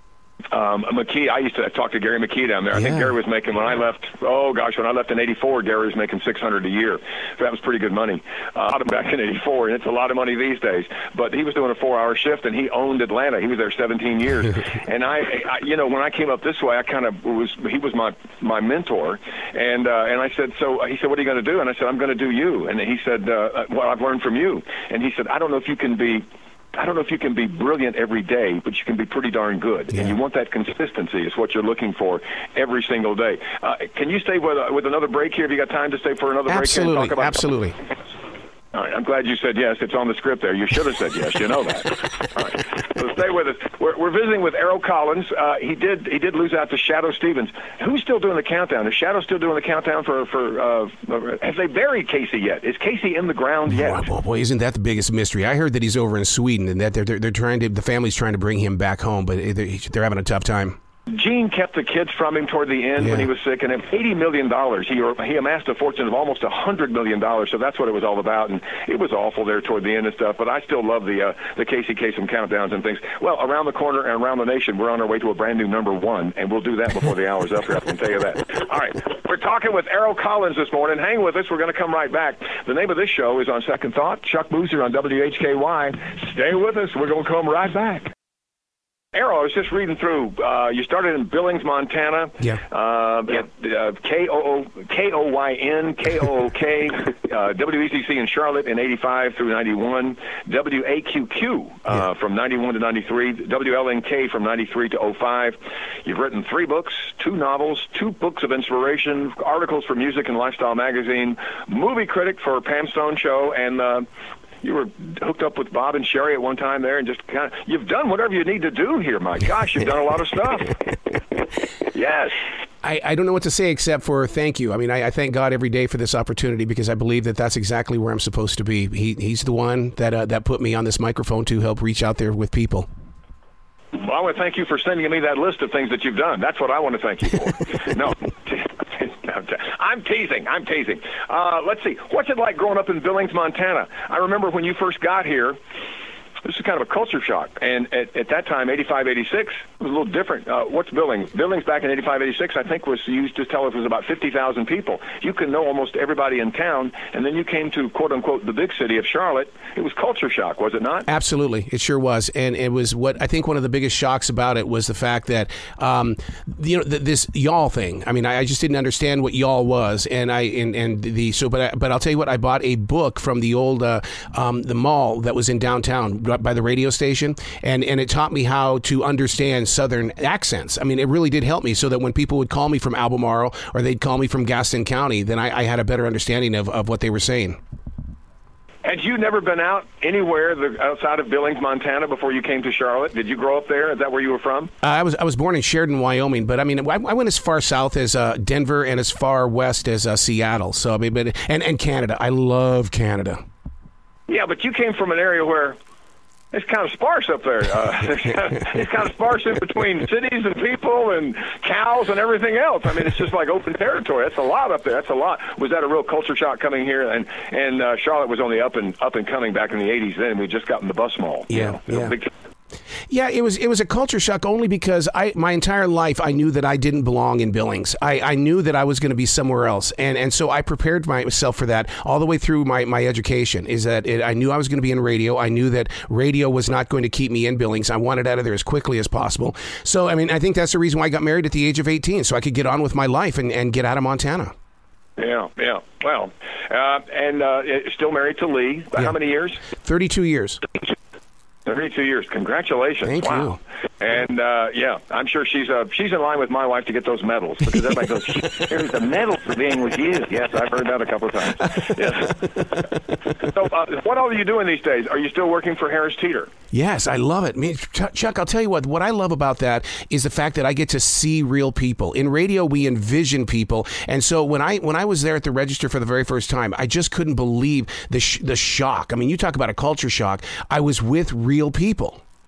um, McKee, I used to talk to Gary McKee down there. I think Gary was making when I left. Oh gosh, when I left in '84, Gary was making 600 a year. So that was pretty good money. Uh, out of back in '84, and it's a lot of money these days. But he was doing a four-hour shift, and he owned Atlanta. He was there 17 years. and I, I, you know, when I came up this way, I kind of was. He was my my mentor, and uh, and I said, so he said, what are you going to do? And I said, I'm going to do you. And he said, uh, well, I've learned from you. And he said, I don't know if you can be I don't know if you can be brilliant every day, but you can be pretty darn good. Yeah. And you want that consistency is what you're looking for every single day. Uh, can you stay with, uh, with another break here? Have you got time to stay for another break here Absolutely, and talk about absolutely. All right, I'm glad you said yes. It's on the script there. You should have said yes. You know that. All right. So stay with us. We're, we're visiting with Arroe Collins. Uh, he did he did lose out to Shadoe Stevens. Who's still doing the countdown? Is Shadoe still doing the countdown for for? Uh, have they buried Casey yet? Is Casey in the ground yet? Boy, boy, boy, isn't that the biggest mystery? I heard that he's over in Sweden and that they're, they're, they're trying to, the family's trying to bring him back home, but they're, they're having a tough time. Jean kept the kids from him toward the end when he was sick, and eighty million dollars, he he amassed a fortune of almost a hundred million dollars. So that's what it was all about, and it was awful there toward the end and stuff. But I still love the uh, the Casey Kasem countdowns and things. Well, around the corner and around the nation, we're on our way to a brand new number one, and we'll do that before the hour's up. Here, I can tell you that. All right, we're talking with Arroe Collins this morning. Hang with us. We're going to come right back. The name of this show is on Second Thought. Chuck Boozer on WHKY. Stay with us. We're going to come right back. Arroe, I was just reading through. Uh, you started in Billings, Montana. Yeah. Uh, at uh, K O O K O Y N K O O K uh, WECC in Charlotte in '85 through '91. WAQQ uh, Yeah. from '91 to '93. WLNK from '93 to '05. You've written three books, two novels, two books of inspiration, articles for Music and Lifestyle magazine, movie critic for Pam Stone Show, and. You were hooked up with Bob and Sherry at one time there, and just kind of you've done whatever you need to do here. My gosh, you've done a lot of stuff. yes. I, I don't know what to say except for thank you. I mean, I, I thank God every day for this opportunity because I believe that that's exactly where I'm supposed to be. He, he's the one that uh, that put me on this microphone to help reach out there with people. Well, I want to thank you for sending me that list of things that you've done. That's what I want to thank you for. no, I'm teasing. I'm teasing. Uh, let's see. What's it like growing up in Billings, Montana? I remember when you first got here this is kind of a culture shock. And at, at that time, 85, 86 it was a little different. Uh, what's Billings? Billings back in 85, 86, I think was used to tell us it was about 50,000 people. You can know almost everybody in town, and then you came to quote unquote the big city of Charlotte. It was culture shock, was it not? Absolutely, it sure was. And it was what I think one of the biggest shocks about it was the fact that um, you know th- this y'all thing. I mean, I, I, just didn't understand what y'all was, and I and, and the so. But I, but I'll tell you what, I bought a book from the old uh, um, the mall that was in downtown by the radio station, and and it taught me how to understand Southern accents. I mean, it really did help me, so that when people would call me from Albemarle or they'd call me from Gaston County, then I, I had a better understanding of, of what they were saying. Had you never been out anywhere outside of Billings, Montana, before you came to Charlotte? Did you grow up there? Is that where you were from? Uh, I was I was born in Sheridan, Wyoming, but I mean I, I went as far south as uh, Denver and as far west as uh, Seattle. So I mean, but and and Canada. I love Canada. Yeah, but you came from an area where it's kind of sparse up there. Uh, it's, kind of, it's kind of sparse in between cities and people and cows and everything else. I mean, it's just like open territory. That's a lot up there. That's a lot. Was that a real culture shock coming here? And and uh, Charlotte was only up and up and coming back in the '80s. Then we just got in the bus mall. Yeah, you know, yeah. Big, yeah, it was it was a culture shock only because I my entire life I knew that I didn't belong in Billings. I, I knew that I was going to be somewhere else, and and so I prepared myself for that all the way through my, my education. Is that it, I knew I was going to be in radio. I knew that radio was not going to keep me in Billings. I wanted out of there as quickly as possible. So I mean, I think that's the reason why I got married at the age of eighteen, so I could get on with my life and, and get out of Montana. Yeah, yeah. Well, uh, and uh, still married to Lee. Yeah. How many years? Thirty-two years. 32 years. Congratulations. Thank wow. you. And uh, yeah, I'm sure she's uh, she's in line with my wife to get those medals because everybody goes, "Here's the medal for being with you." Yes, I've heard that a couple of times. Yes. so, uh, what all are you doing these days? Are you still working for Harris Teeter? Yes, I love it. Mean, Chuck, I'll tell you what. What I love about that is the fact that I get to see real people. In radio, we envision people, and so when I when I was there at the register for the very first time, I just couldn't believe the sh- the shock. I mean, you talk about a culture shock. I was with real people.